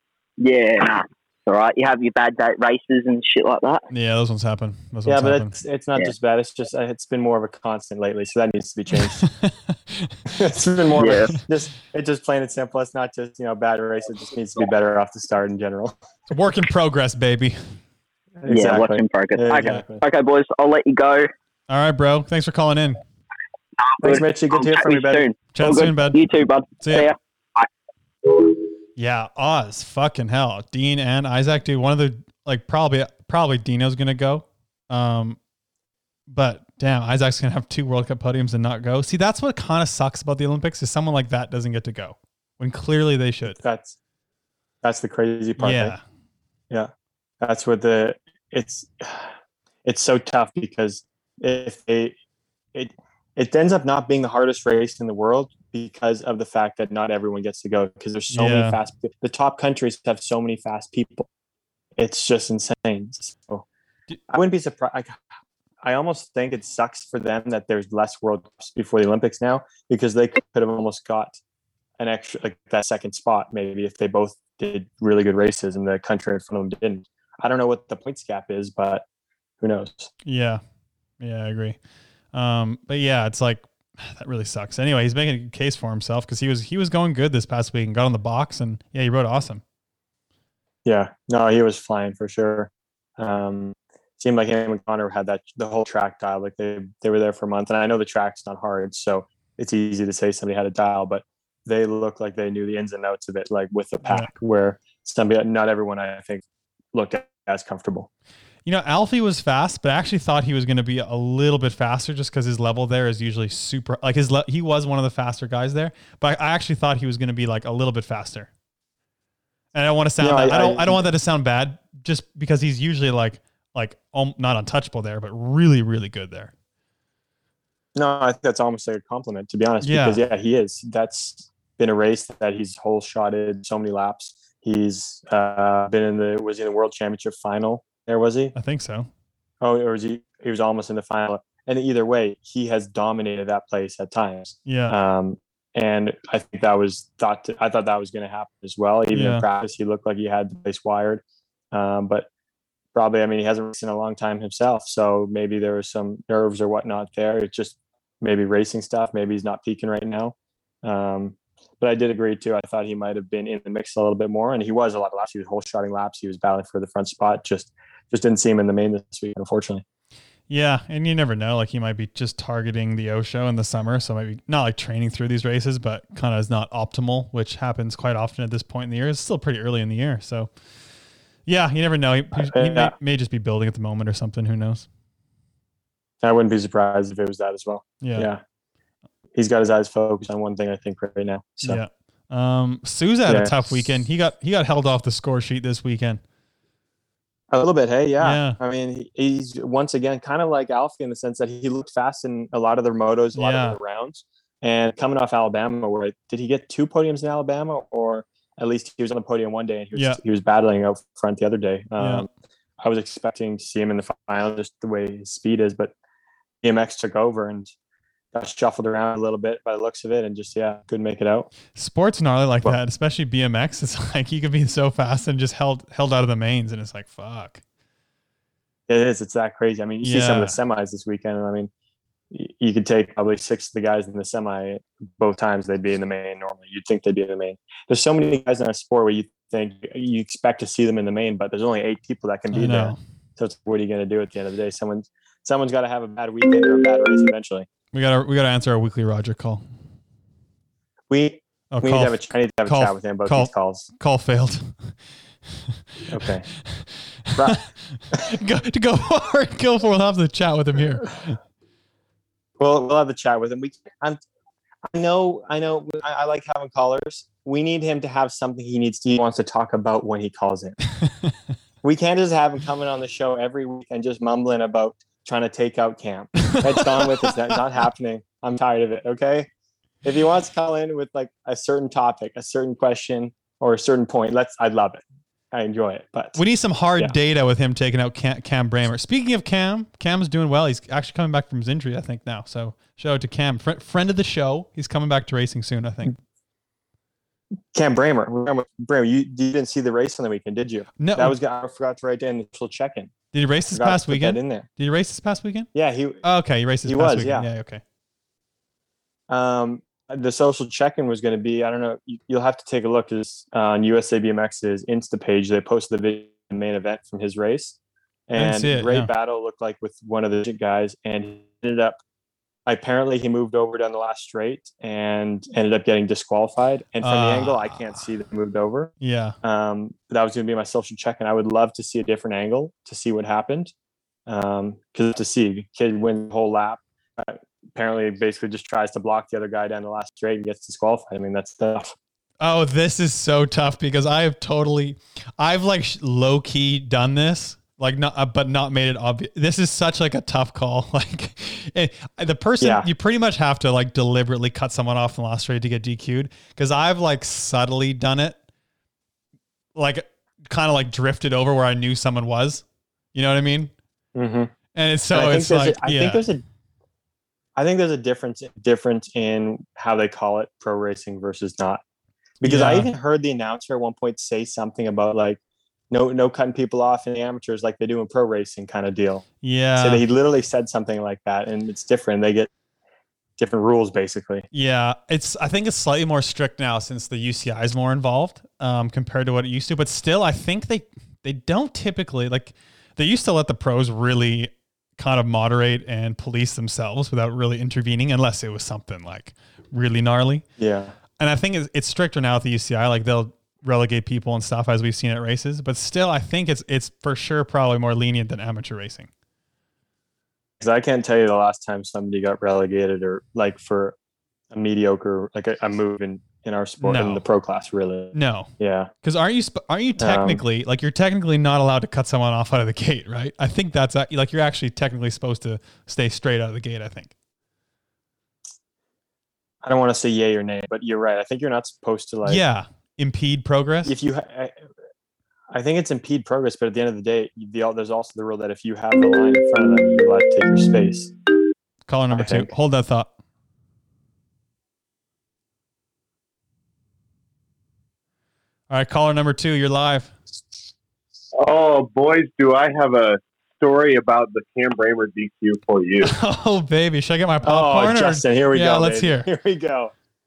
Yeah, nah. all right. You have your bad date races and shit like that. Yeah, those ones happen. Those yeah, ones but happen. it's it's not Yeah. just bad. It's just uh, it's been more of a constant lately, so that needs to be changed. it's been more Yeah. of a, just it just plain and simple. It's not just you know bad race. It just needs to be better off the start in general. It's a work in progress, baby. Yeah, Exactly. watching progress. Yeah, okay, exactly. okay, boys. I'll let you go. All right, bro. Thanks for calling in. Thanks, Mitchy. Good I'll to hear chat from with you, buddy. soon. Chat All good. soon, bud. You too, bud. See ya. ya. Yeah, Oz, fucking hell. Dean and Isaac, dude. One of the like probably probably Dino's gonna go. Um but damn, Isaac's gonna have two World Cup podiums and not go. See, that's what kind of sucks about the Olympics is someone like that doesn't get to go. When clearly they should. That's that's the crazy part. yeah. right? that's where the it's it's so tough because if they it it ends up not being the hardest race in the world because of the fact that not everyone gets to go because there's so Yeah. many fast the top countries have so many fast people it's just insane so Do- i wouldn't be surprised I, I almost think it sucks for them that there's less world cups before the olympics now because they could have almost got an extra like that second spot maybe if they both did really good races and the country in front of them didn't i don't know what the points gap is but who knows Yeah. Yeah, I agree. Um, but yeah, it's like that really sucks. Anyway, he's making a case for himself because he was he was going good this past week and got on the box and yeah, he rode awesome. Yeah, no, he was flying for sure. Um, seemed like him and Connor had that the whole track dial. Like they they were there for a month, and I know the track's not hard, so it's easy to say somebody had a dial, but they looked like they knew the ins and outs of it, like with the Yeah. pack, where somebody, not everyone, I think, looked as comfortable. You know, Alfie was fast, but I actually thought he was going to be a little bit faster just because his level there is usually super. Like his le- he was one of the faster guys there, but I, I actually thought he was going to be like a little bit faster. And I don't want to sound No, that, I, I- don't I, I- don't want that to sound bad just because he's usually like like um, not untouchable there, but really really good there. No, I think that's almost like a compliment, to be honest. Yeah. Because yeah, he is. That's been a race that he's whole shotted so many laps. He's uh, been in the was he in the world championship final? There was he? I think so. Oh, or was he? He was almost in the final. And either way, he has dominated that place at times. Yeah. Um, and I think that was thought. To, I thought that was going to happen as well. Even Yeah. in practice, he looked like he had the place wired. Um, but probably, I mean, he hasn't raced in a long time himself, so maybe there was some nerves or whatnot there. It's just maybe racing stuff. Maybe he's not peaking right now. Um, but I did agree too. I thought he might have been in the mix a little bit more, and he was a lot of laps. He was whole shotting laps. He was battling for the front spot. Just, just didn't see him in the main this week, unfortunately. Yeah, and you never know. Like he might be just targeting the Osho in the summer, so maybe not like training through these races, but kind of is not optimal, which happens quite often at this point in the year. It's still pretty early in the year, so yeah, you never know. He, he, he may, Yeah. may just be building at the moment or something. Who knows? I wouldn't be surprised if it was that as well. Yeah, Yeah. He's got his eyes focused on one thing, I think, right now. So yeah. Um, Sue's had Yeah. a tough weekend. He got he got held off the score sheet this weekend. a little bit, hey, yeah. Yeah. I mean, he- he's once again kind of like Alfie in the sense that he looked fast in a lot of their motos, a lot Yeah. of their rounds. And coming off Alabama, where did he get two podiums in Alabama, or at least he was on the podium one day and he was Yeah. he was battling out front the other day. Yeah. Um, I was expecting to see him in the final, just the way his speed is, but DMX took over and got shuffled around a little bit by the looks of it, and just yeah, couldn't make it out. Sports gnarly like Well- that, especially BMX. It's like you could be so fast and just held held out of the mains, and it's like fuck. It is. It's that crazy. I mean, you see some of the Yeah. semis this weekend, and I mean, y- you could take probably six of the guys in the semi both times. They'd be in the main normally. You'd think they'd be in the main. There's so many guys in our sport where you think you expect to see them in the main, but there's only eight people that can I be there. know. So it's, what are you going to do at the end of the day? Someone, someone's got to have a bad weekend or a bad race eventually. We gotta we gotta answer our weekly Roger call. We Oh, we need to call, have a I need to have call- a chat with him about call- these calls. call failed. Okay. Bru- go, to go for it, go for it. We'll have to chat with him here. Well, we'll have a chat with him. We, I'm, I know, I know. I, I like having callers. We need him to have something he needs. He wants to talk about when he calls in. we can't just have him coming on the show every week and just mumbling about trying to take out camp. That's gone with us. That's not happening. I'm tired of it. Okay. If he wants to call in with like a certain topic, a certain question, or a certain point, let's. I love it. I enjoy it. But We need some hard Yeah. data with him taking out Cam, Cam Bramer. Speaking of Cam, Cam's doing well. He's actually coming back from his injury, I think, now. So shout out to Cam, Fri friend of the show. He's coming back to racing soon, I think. Cam Bramer, Bramer, Bramer you, you didn't see the race on the weekend, did you? No, That was I forgot to write down the initial check in. did you race this past weekend? in there. Did you race this past weekend? Yeah, he Oh, okay, you raced this He past was, weekend. Yeah. okay. um the social check-in was going to be i don't know you, you'll have to take a look 'cause uh, on usa bmx's insta page they posted the video of the main event from his race didn't and see it, ray no. battle looked like with one of the guys and he ended up apparently he moved over down the last straight and ended up getting disqualified and from Ah. the angle i can't see that he moved over Yeah. um that was going to be my social check-in i would love to see a different angle to see what happened um because to see kid win the whole lap uh, apparently basically just tries to block the other guy down the last straight and gets disqualified i mean that's tough Oh, this is so tough because I have totally, I've like low key done this, like not, uh, but not made it obvious. This is such like a tough call. Like, and the person Yeah. you pretty much have to like deliberately cut someone off in the last straight to get DQ'd. Because I've like subtly done it, like kind of like drifted over where I knew someone was. You know what I mean? mm-hmm. And it's so I think it's there's like a, I yeah, think there's a i think there's a difference difference in how they call it pro racing versus not because i Yeah. even heard the announcer at one point say something about like no no cutting people off in the amateurs like they do in pro racing kind of deal yeah. so he literally said something like that, and it's different. They get different rules basically. Yeah, it's. I think it's slightly more strict now since the UCI is more involved um, compared to what it used to. But still, I think they they don't typically like they used to let the pros really kind of moderate and police themselves without really intervening unless it was something like really gnarly. Yeah, And I think it's, it's stricter now at the UCI. Like they'll relegate people and stuff as we've seen at races. But still, I think it's it's for sure probably more lenient than amateur racing. because I can't tell you the last time somebody got relegated or like for a mediocre like a, a move in in our sport No. in the pro class. Really, No, yeah, Because aren't you sp- aren't you technically like you're technically not allowed to cut someone off out of the gate, right? I think that's ac- like you're actually technically supposed to stay straight out of the gate. I think. I don't want to say yay or nay, but you're right. I think you're not supposed to like. yeah, impede progress. if you. Ha- I, I think it's impede progress, but at the end of the day, the, there's also the rule that if you have the line in front of them, you're allowed to take your space. Caller number I two, think. hold that thought. All right, caller number two, you're live. Oh, boys, do I have a story about the Cam Bramer DQ for you. Oh baby, should I get my Oh, popcorn? or- Justin, here we yeah, go. let's baby. hear. Here we go.